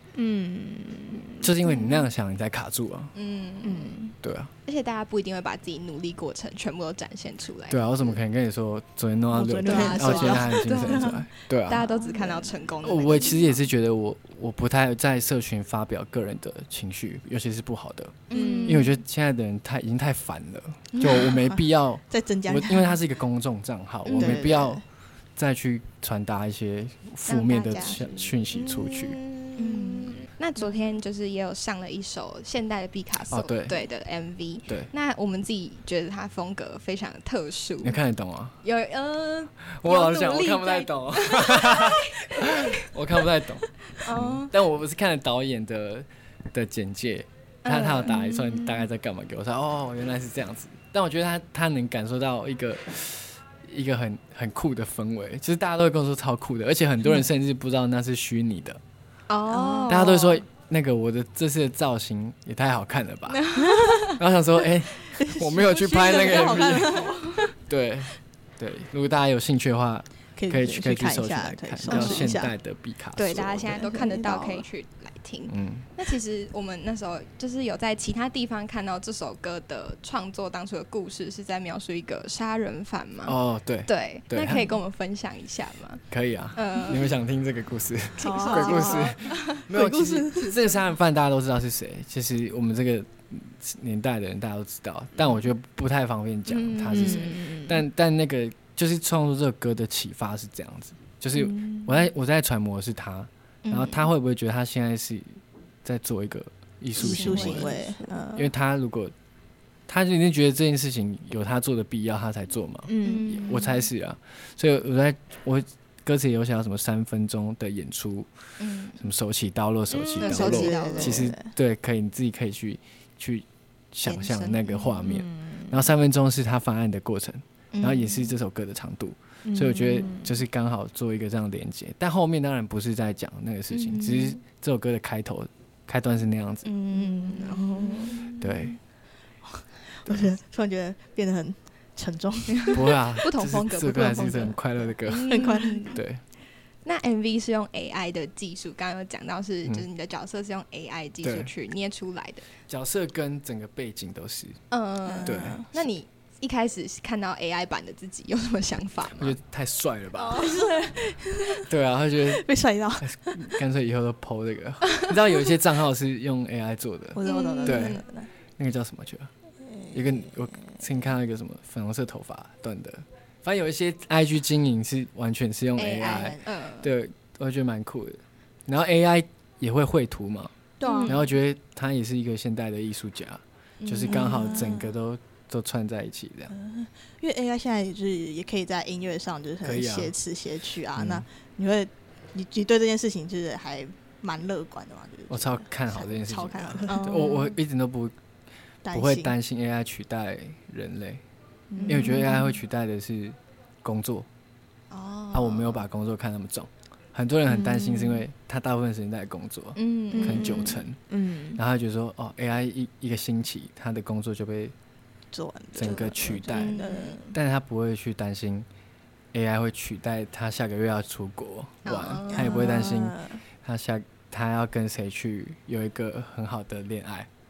嗯就是因为你那样想，你才卡住啊，嗯嗯，嗯对啊，而且大家不一定会把自己努力过程全部都展现出来，对啊，我怎么可能跟你说昨天弄到我六昨天点，弄然到后六现在点还很精神出来，对大家啊，都哦只看到成功的我那个。我其实也是觉得我我不太在社群发表个人的情绪，尤其是不好的，嗯因为我觉得现在的人太已经太烦 了，就我没必要。再增加我因为它是一个公众账号，嗯我没对必要再去传达一些负面的消讯息出去。嗯，那昨天就是也有上了一首现代的毕卡索、哦对的 MV。对，那我们自己觉得它风格非常特殊，你看得懂啊？有嗯我老实讲，努我力看不太在 懂， 我看不太懂。哦，但我不是看了导演的的简介，嗯他他有打一串大概在干嘛给我，说哦原来是这样子。但我觉得他他能感受到一个一个很很酷的氛围，就是大家都会跟我说超酷的，而且很多人甚至不知道那是虚拟的。哦，大家都会说那个我的这次的造型也太好看 了吧，然后想说，哎、我没有去拍那个 MV，对对，如果大家有兴趣的话，可以可以去去可以去看搜一寻下来，可以看，搜叫寻一现下代，的毕卡索，对，大家现在都看得到，对可以去来听。嗯，那其实我们那时候就是有在其他地方看到这首歌的创作当初的故事，是在描述一个杀人犯嘛？哦对，对，对那可以跟我们分享一下吗？可以啊，呃你，们想听这个 故事？好啊鬼故事，没有鬼故事其实这个杀人犯大家都知道是谁，其实我们这个年代的人大家都知道，但我觉得不太方便讲嗯他嗯是谁。嗯嗯但但那个就是创作这首歌的启发是这样子，就是嗯我在我在揣摩的是他，嗯然后他会不会觉得他现在是在做一个艺术艺术行行为，嗯因为他如果他就已经觉得这件事情有他做的必要，他才做嘛。嗯我猜是啊，所以我在我歌词也有想到什么三分钟的演出，嗯什么手起刀落，手起嗯刀手落起，对刀落对其对实对对，可以你自己可以去去想象那个画面。嗯然后三分钟是他翻案的过程，嗯然后也是这首歌的长度，所以我觉得嗯就是刚好做一个这样连接。但后面当然不是在讲那个事情，只是这首歌的开头开端是那样子。嗯，然后对，我觉得突然觉得变得很沉重，不会啊，不同就是风格这首不歌同还是一风首格很快乐的歌。很快。对，那 MV 是用 AI 的技术，刚刚有讲到是，嗯就是你的角色是用 AI 技术对去捏出来的。角色跟整个背景都是，嗯，对，那你一开始看到 AI 版的自己有什么想法我觉吗？得太帅了吧？对啊，他觉得被甩到， 干脆以后都 PO 这个。你知道有一些账号是用 AI 做的，我懂我懂我懂，对我懂我懂那个叫什么去了？啊一个我之前看到一个什么粉红色头发短的，反正有一些 IG 经营是完全是用 AI，嗯，对，我觉得蛮酷的。然后 AI 也会绘图嘛，对嗯啊然后觉得他也是一个现代的艺术家，嗯就是刚好整个都都串在一起这样。因为 AI 现在也就是也可以在音乐上就是可可能以啊写词写曲啊，嗯那你会你你对这件事情就是还蛮乐观的嘛？就是我超看好这件事情超的看好啊，的，嗯对我我一点都不哦担不心嗯会，担心 AI 取代人类，因因为我觉得 AI 会取代的是工作哦啊，我没有把工作看那么重。很多人很担心，是因为他大部分时间在工作，嗯可能久九成，嗯然后他就说哦，AI 一一个星期，他的工作就被，做完了整个取代嗯但是他不会去担心 AI 会取代他下个月要出国玩，哦他也不会担心啊他下他要跟谁去有一个很好的恋爱。